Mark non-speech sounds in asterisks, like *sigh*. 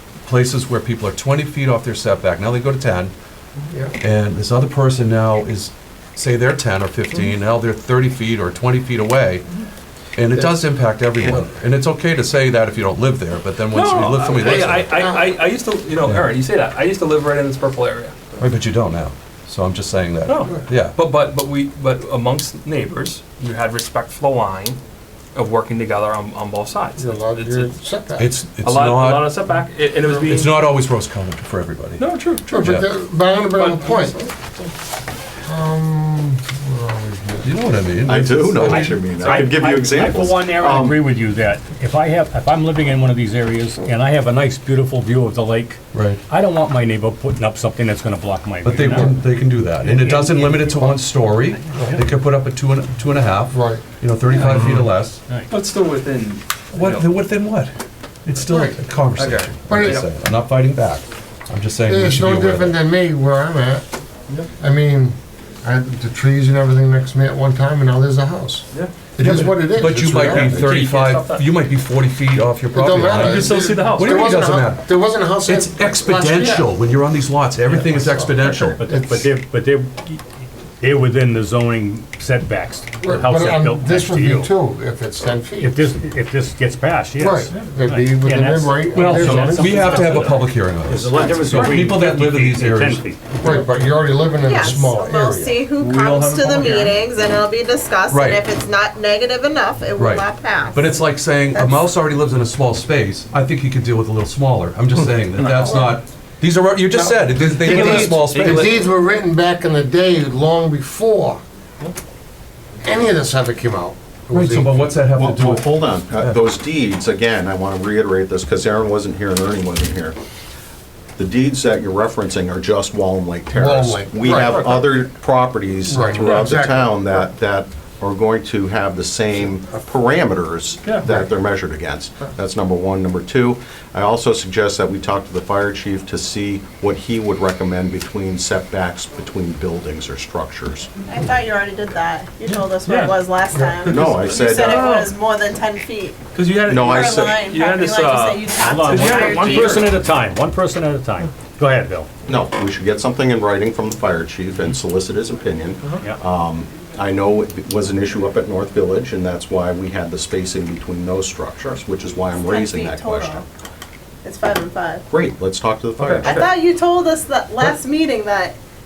places where people are 20 feet off their setback, now they go to 10, Yeah, and this other person now is, say they're 10 or 15, Mm-hmm. now they're 30 feet or 20 feet away, and it does impact everyone. And it's okay to say that if you don't live there, but then once you No, live, somebody lives I, I, there. I, I- I used to, you know, Yeah. Aaron, you say that, I used to live right in this purple area. Right, but you don't now, so I'm just saying that. No. Yeah, But, but, but we, but amongst neighbors, you had respect for the line of working together on, on both sides. you're allowed It's- your it's setback. it's, it's A lot, a lot of not, setback, a- and it was being. it's not always rose-colored for everybody. No, true, But true. Yeah. the- but I'm gonna bring up a point. Um, where are we here? You know what I mean? I do know what It's- you mean. I could give you I, examples. for one, Aaron, Um, agree with you that if I have, if I'm living in one of these areas and I have a nice, beautiful view of the lake, Right. I don't want my neighbor putting up something that's gonna block my view. But they No. can, they can do that, and it doesn't limit it to one story, they could put up a two and, two and a half. Right. You know, thirty-five feet or less, But still within. what, then what, then what? It's still a Right. Okay. conversation, I'm just saying, I'm not fighting back, I'm just saying we It's should be no aware of different that. than me where I'm at. I mean, I, the trees and everything next to me at one time, and now there's a house. Yeah. It is what it is. But you It's might be reality. stop that. thirty-five, you might be forty feet off your It don't property matter. You line. can still see the house. What do you There mean it wasn't a doesn't hou- matter? There wasn't a house. It's at- last year. exponential, when you're on these lots, everything is exponential. But, they- but they're, but they're, they're within the zoning setbacks, the Right, house But that um, built next this would to be you. two, if it's ten If feet. this, if this gets passed, Right, yes. they'd be And within their that's- right. Well, their so zoning. We have to have a public hearing on There's this. a lot of difference So between people that live in 50 these feet and areas- 10 feet. Right, but you're already living in a Yes, small we'll area. see who We all have comes a to the public hearing. meetings, and it'll be discussed, Right. and if it's not negative enough, it will Right. not pass. But it's like saying, a mouse already lives in a small space, I think he could deal with a little smaller. I'm just saying *laughs* that that's not, these are, you just said, they they live in a small The space. deeds were written back in the day, long before any of this ever came out. It Right, was so, but what's that have Well, to do well, with? hold on. Uh, Those deeds, again, I want to reiterate this because Aaron wasn't here and Ernie wasn't here. The deeds that you're referencing are just Wallen Lake Terrace. Walnut Lake, We right. have other properties Right, throughout the exactly. town that, that are going to have the same parameters Yeah. that they're measured against. That's number one. Number two, I also suggest that we talk to the fire chief to see what he would recommend between setbacks between buildings or structures. I thought you already did that. You told us what Yeah. it was last time. No, I You said, said it uh, was more than ten feet. Because you had. No, I Your said- line, you had property this, line, you uh, said you tapped Hold on, to one higher one tier. person at a time, one person at a time. Go ahead, Bill. no, we should get something in writing from the fire chief and solicit his opinion. Yeah. I know it was an issue up at North Village, and that's why we had the spacing between those structures, which is why I'm 10 raising feet that total. question. It's five and five. Great, let's talk to the fire Okay. I chief. thought you told us that last meeting that,